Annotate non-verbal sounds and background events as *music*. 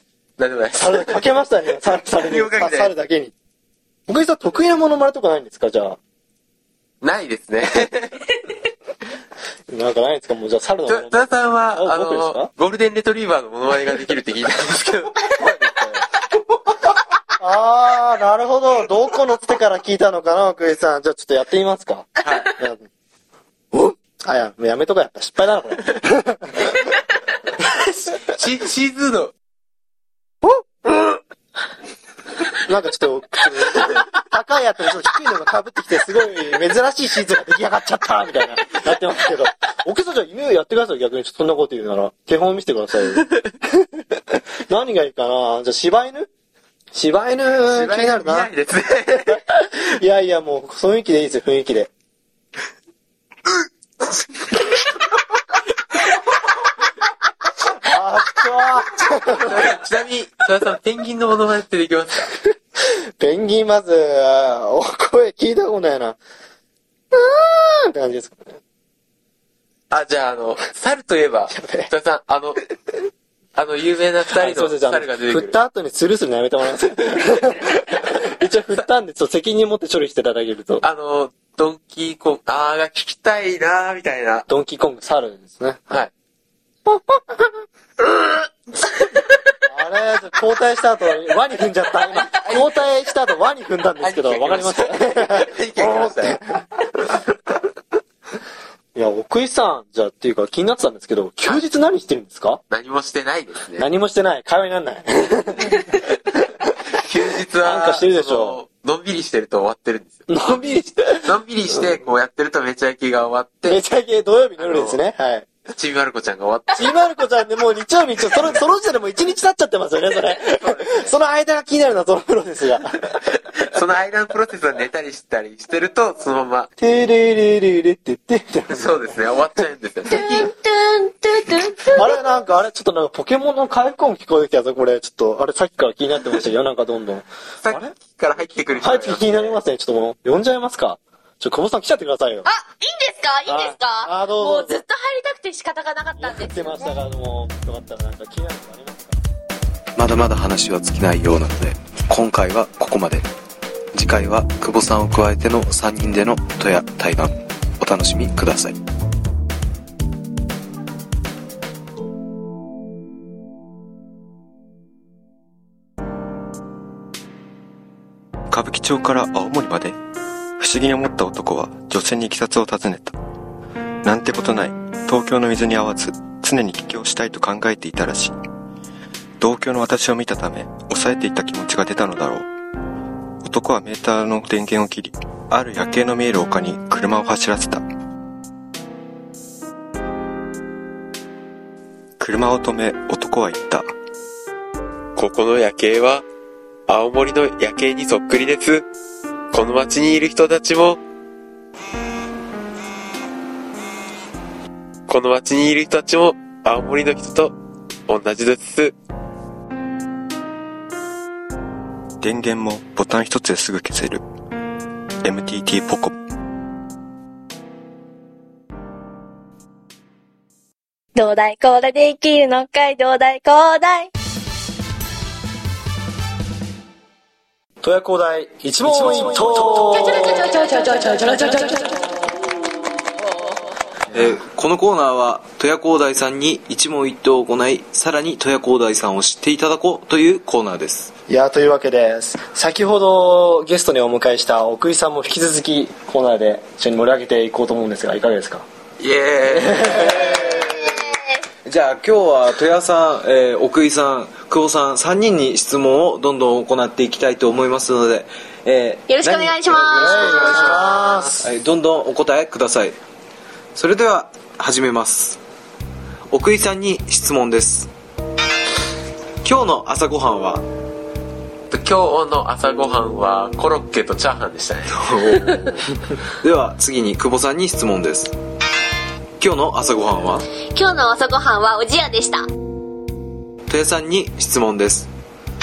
なんでもないです。され、かけましたね。さ、され何をに。かけさて猿だけに。僕さん得意なものまねとかないんですかじゃあ。ないですね。なんかないんですかもうじゃあ猿のもとの戸田さんは、あ僕ですあかの、ゴールデンレトリーバーのモノマネができるって聞いたんですけ *laughs* ど、あー、なるほど。どこのつてから聞いたのかな、奥井さん。じゃあちょっとやってみますか。はい。うんあ、いや、やめとかやった。失敗だな、これ。シシーズーの、なんかちょっと、高いやつにちょっと低いのが被ってきて、すごい珍しいシーズンが出来上がっちゃった、みたいな、なってますけど。 *laughs* おけさんじゃあ犬やってください、逆に。ちょっとそんなこと言うなら。手本見せてくださいよ。 *laughs* 何がいいかなじゃあ柴犬柴犬、気になる見なない。ですね。いやいや、もう、雰囲気でいいですよ、雰囲気 *laughs* で。あっとちなみに、戸田さん、ペンギンのモノマネってできますかペンギンまず、お声聞いたことないな。うーんって感じですかね。あ、じゃあ、あの、猿といえば、べえ戸田さん、あの、あの、有名な二人あすいませのんじゃあ猿が出て振くっる。た後にスルーするのやめてもらえ *laughs* ます一応振ったんで、ちょっと責任持って処理していただけると。あの、ドンキーコン、あーが聞きたいなー、みたいな。ドンキーコング、猿ですね。はい。あれ、交代した後、輪に踏んじゃった。今、交代した後、輪に踏んだんですけど、わかりました。意見があったよいや、奥井さん、じゃあっていうか気になってたんですけど、休日何してるんですか何もしてないですね。何もしてない。会話になんない。 *laughs* 休日なは、んかしてるでしょそののんびりしてると終わってるんですよ。のんびりして。のんびりして、こうやってるとめちゃ焼きが終わっめて、ちゃけ土曜日の夜ですね。はい。ちびまる子ちゃんが終わって、ちびまる子ちゃんでもう日曜日一応、その、その時点でもう一日経っちゃってますよね、それ。その間が気になるな、そのプロですが。その間のプロセスは寝たりしたりしてると、そのまてれれれれってって。ま、そうですね、終わっちゃうんですよ。最近、あれ、なんか、あれ、ちょっとなんかポケモンの回復音聞こえてきたぞ、これ。ちょっと、あれ、さっきから気になってましたよ、なんかどんどん。さっきから入ってくる人はがい、います気になりますね。ちょっともう、呼んじゃいますか。ちょ、久保さん来ちゃってくださいよ。あ、いいんですかいいんですかああどうぞもうずっと入りたくて仕方がなかった言んでっすてよ、ね。ましたが、もう、よかったらなんか気になるのありますかまだまだ話は尽きないようなので、今回はここまで。次回は久保さんを加えての3人での富谷対談、お楽しみください。歌舞伎町から青森まで不思議に思った男は女性にいきさつを尋ねたなんてことない東京の水に合わず常に帰郷したいと考えていたらしい同居の私を見たため抑えていた気持ちが出たのだろう男はメーターの電源を切りある夜景の見える丘に車を走らせた車を止め男は言ったここの夜景は、青森の夜景にそっくりです。この街にいる人たちも、この街にいる人たちも、青森の人と同じです。電源もボタン一つですぐ消せる MTT ポコどうだいこれで生きるのかいどうだいこうだい富谷工大一問一答えーこのコーナーは富谷工大さんに一問一答を行いさらに富谷工大さんを知っていただこうというコーナーですいやというわけです先ほどゲストにお迎えした奥井さんも引き続きコーナーで一緒に盛り上げていこうと思うんですがいかがですかイエーイじゃあ今日は富谷さん、えー奥井さん久保さん3人に質問をどんどん行っていきたいと思いますので、えーよろしくお願い願いしします何よろしくお願いしまますはい、どんどんお答えくださいそれでは始めます奥井さんに質問です今日の朝ごはんは今日の朝ごはんは、コロッケとチャーハンでしたね。では次に久保さんに質問です今日の朝ごはんは今日の朝ごはんはおじやでした。戸谷さんに質問です